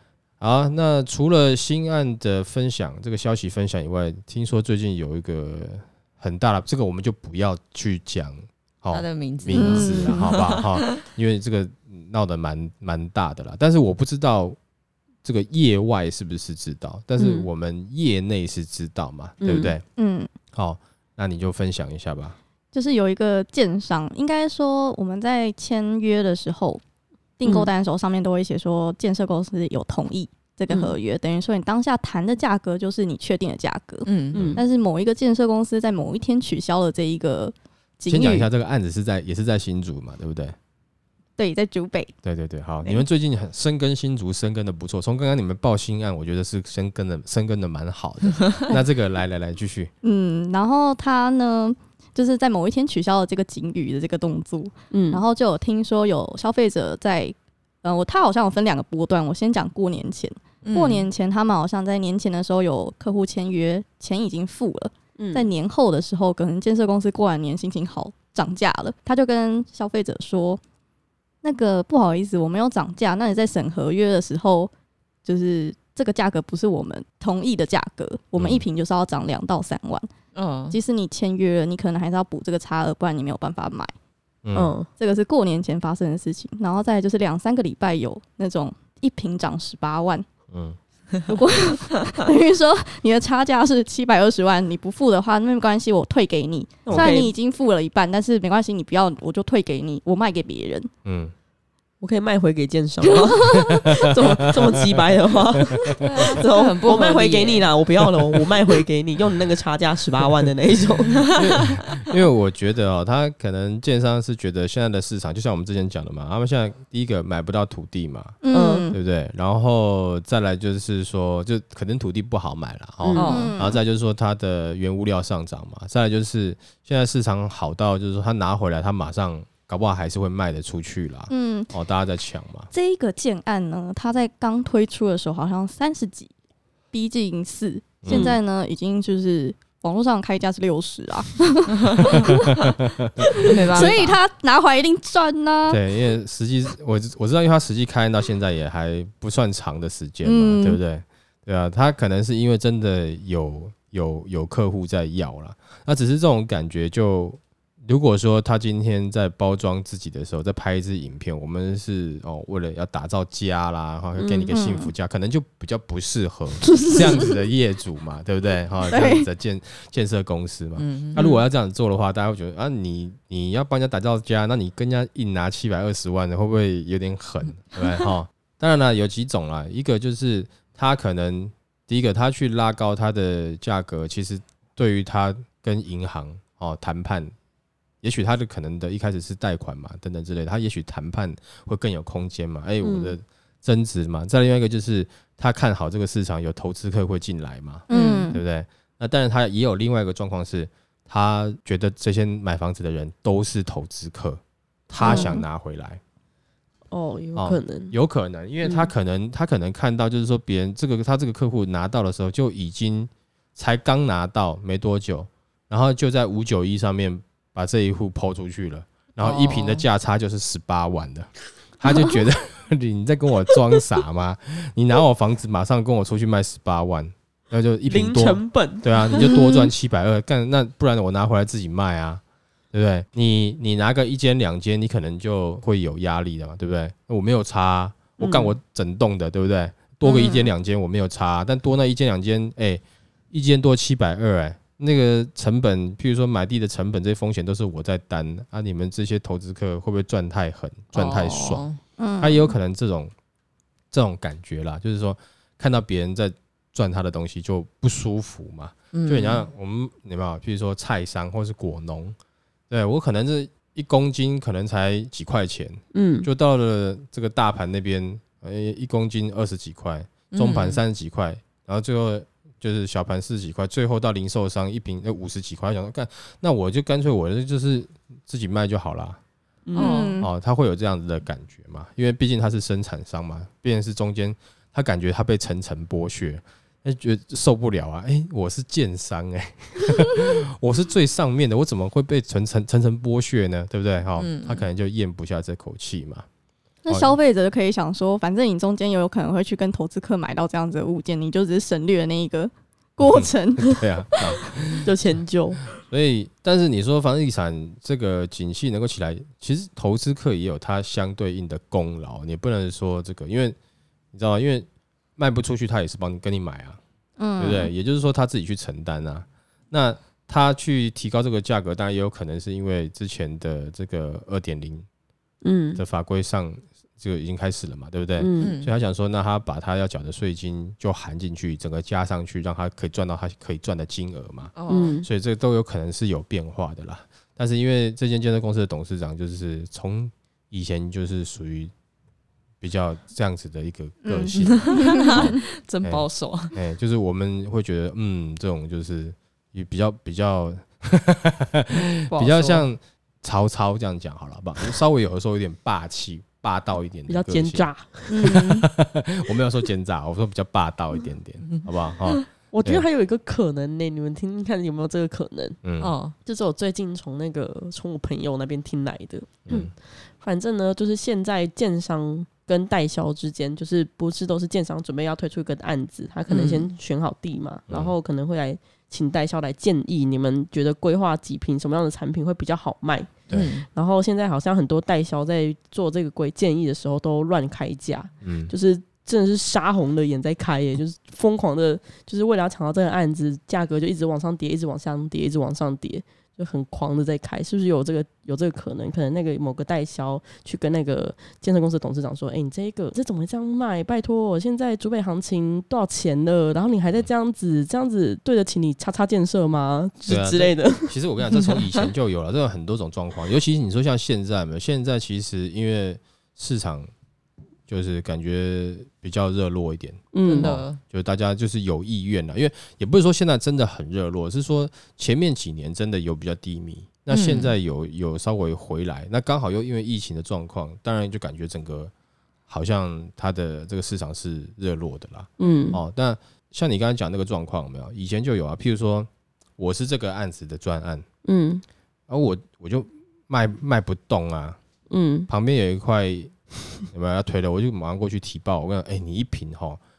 好，那除了新案的分享这个消息分享以外，听说最近有一个很大的，这个我们就不要去讲好、他的名字，名字了，嗯好不好？哈，因为这个闹得蛮蛮大的啦，但是我不知道这个业外是不是知道，但是嗯我们业内是知道嘛，对不嗯对？嗯，好，那你就分享一下吧。就是有一个建商，应该说我们在签约的时候，订购单的时候上面都会写说建设公司有同意这嗯个合约，等于说你当下谈的价格就是你确定的价格。嗯嗯嗯但是某一个建设公司在某一天取消了这一个警先讲一语下，这个案子是在也是在新竹嘛，对不对？对，在竹北，对对对，好，对你们最近很深耕新竹，深耕的不错。从刚刚你们报新案，我觉得是深耕的深耕的蛮好的。那这个来来来，继续，嗯，然后他呢，就是在某一天取消了这个警语的这个动作，嗯然后就有听说有消费者在，呃，我他好像有分两个波段，我先讲过年前，嗯过年前他们好像在年前的时候有客户签约，钱已经付了，嗯嗯在年后的时候，可能建设公司过完年心情好，涨价了，他就跟消费者说，那个不好意思，我没有涨价，那你在审合约的时候，就是。这个价格不是我们同意的价格，我们嗯一瓶就是要涨两到三万。嗯即使你签约了，你可能还是要补这个差额，不然你没有办法买。嗯，嗯这个是过年前发生的事情，然后再来就是两三个礼拜有那种一瓶涨十八 万，嗯如果等于说你的差价是七百二十万，你不付的话，那没关系，我退给你。那虽我可以然你已经付了一半，但是没关系，你不要我就退给你，我卖给别人。嗯，我可以卖回给建商 吗？这么这么鸡掰的话，对啊， 怎这个么很不我卖回给你了，啦，我不要了，我卖回给你，用你那个差价十八万的那一 种。因为我觉得哦，他可能建商是觉得现在的市场，就像我们之前讲的嘛，他们现在第一个买不到土地嘛，嗯对不对？然后再来就是说，就可能土地不好买了哦。嗯哦然后再就是说它的原物料上涨嘛，再来就是现在市场好到就是说他拿回来，他马上搞不好还是会卖得出去啦。嗯，哦，大家在抢嘛，这一个建案呢，它在刚推出的时候好像三十几，逼近四，现嗯在呢、已经就是网络上开价是六十啊，没办法，所以他拿回来一定赚呐、对，因为实际我我知道，因为它实际开案到现在也还不算长的时间嘛，嗯对不对？对啊，它可能是因为真的有有有客户在要啦，那只是这种感觉就。如果说他今天在包装自己的时候，在拍一支影片，我们是哦，为了要打造家啦，然后给你一个幸嗯福家，可能就比较不适合这样子的业主嘛，对不对？哈、这样子的建建设公司嘛，嗯那、如果要这样做的话，大家会觉得啊，你你要帮人家打造家，那你跟人家硬拿七百二十万的，会不会有点狠？对不对？哈，当然了，有几种啦，啊一个就是他可能第一个他去拉高他的价格，其实对于他跟银行哦谈判，也许他的可能的一开始是贷款嘛，等等之类的，他也许谈判会更有空间嘛。哎、我的增值嘛。再另外一个就是他看好这个市场有投资客会进来嘛。嗯对不对？那但是他也有另外一个状况是，他觉得这些买房子的人都是投资客，他想拿回来，哦，有哦可能，有可能，因为他可能、他可能看到就是说别人这个他这个客户拿到的时候就已经才刚拿到没多久，然后就在五九一上面把这一户抛出去了，然后一瓶的哦价差就是十八万的，他就觉得你在跟我装傻吗？你拿我房子马上跟我出去卖十八万，那就一瓶零多成本。对啊，你就多赚七百二，干那不然我拿回来自己卖啊，对不对？你你拿个一间两间，你可能就会有压力的嘛，对不对？我没有差啊、我干嗯我整栋的，对不对？多个一间两间我没有差啊、但多那一间两间，哎、一间多七百二，哎，那个成本，譬如说买地的成本，这些风险都是我在担啊。你们这些投资客会不会赚太狠，赚太爽？，哦嗯，他也有可能这种这种感觉啦，就是说看到别人在赚他的东西就不舒服嘛。嗯就你像我们有没有，譬如说菜商或是果农，对我可能是一公斤可能才几块钱，嗯，就到了这个大盘那边，呃，一公斤二十几块，嗯中盘三十几块，然后最后就是小盘四十几块，最后到零售商一瓶呃五十几块，想说干，那我就干脆我就是自己卖就好啦。嗯哦，他会有这样子的感觉嘛？因为毕竟他是生产商嘛，毕竟是中间，他感觉他被层层剥削，他觉得受不了啊！哎、我是建商哎、 我是最上面的，我怎么会被层层层层剥削呢？对不对？哈、嗯他可能就咽不下这口气嘛。 那哦消费者就可以想说，反正你中间有可能会去跟投资客买到这样子的物件，你就只是省略了那一个过程。对啊，啊嗯就迁就，所以，但是你说房地产这个景气能够起来，其实投资客也有它相对应的功劳，你不能说这个，因为你知道吗？因为卖不出去，他也是帮你跟你买啊。嗯 对不对？？也就是说他自己去承担啊。那它去提高这个价格，当然也有可能是因为之前的这个二点零嗯的法规上就已经开始了嘛，对不对？嗯所以他想说，那他把他要缴的税金就含进去，整个加上去，让他可以赚到他可以赚的金额嘛。哦，嗯所以这都有可能是有变化的啦。但是因为这间建设公司的董事长就是从以前就是属于比较这样子的一个个性，嗯真保守，啊哎、就是我们会觉得，嗯，这种就是也比较比较不好比说较像曹操这样讲好了吧，稍微有的时候有点霸气、霸道一点的，比较奸。诈。嗯，我没有说奸诈，我说比较霸道一点点，好不好？哈，我觉得对还有一个可能呢、你们听听看有没有这个可能？嗯哦，就是我最近从那个从我朋友那边听来的，嗯反正呢，就是现在建商跟代销之间，就是不是都是建商准备要推出一个案子，他可能先选好地嘛，嗯然后可能会来请代销来建议你们觉得规划几平什么样的产品会比较好卖。对嗯然后现在好像很多代销在做这个规建议的时候都乱开价，嗯，就是真的是杀红了眼在开耶，就是疯狂的，就是为了要抢到这个案子，价格就一直往上叠，一直往上叠，一直往上叠，就很狂的在开，是不是有这个有这个可能？可能那个某个代销去跟那个建设公司的董事长说：“哎、你这个这怎么会这样卖？拜托，现在主北行情多少钱了？然后你还在这样子，这样子对得起你叉叉建设吗？之、对啊之类的。其实我跟你讲，这从以前就有了，这有很多种状况，尤其是你说像现在嘛，现在其实因为市场就是感觉比较热络一点，嗯，真的，就是大家就是有意愿啊了，因为也不是说现在真的很热络，是说前面几年真的有比较低迷，那现在有有稍微回来，那刚好又因为疫情的状况，当然就感觉整个呃好像它的这个市场是热络的啦。嗯，哦，那像你刚才讲那个状况有没有？以前就有啊，譬如说我是这个案子的专案，嗯，而我我就卖卖不动啊，嗯，旁边有一块 有没有要推的，我就马上过去提报。我跟你讲，哎、你一瓶哈，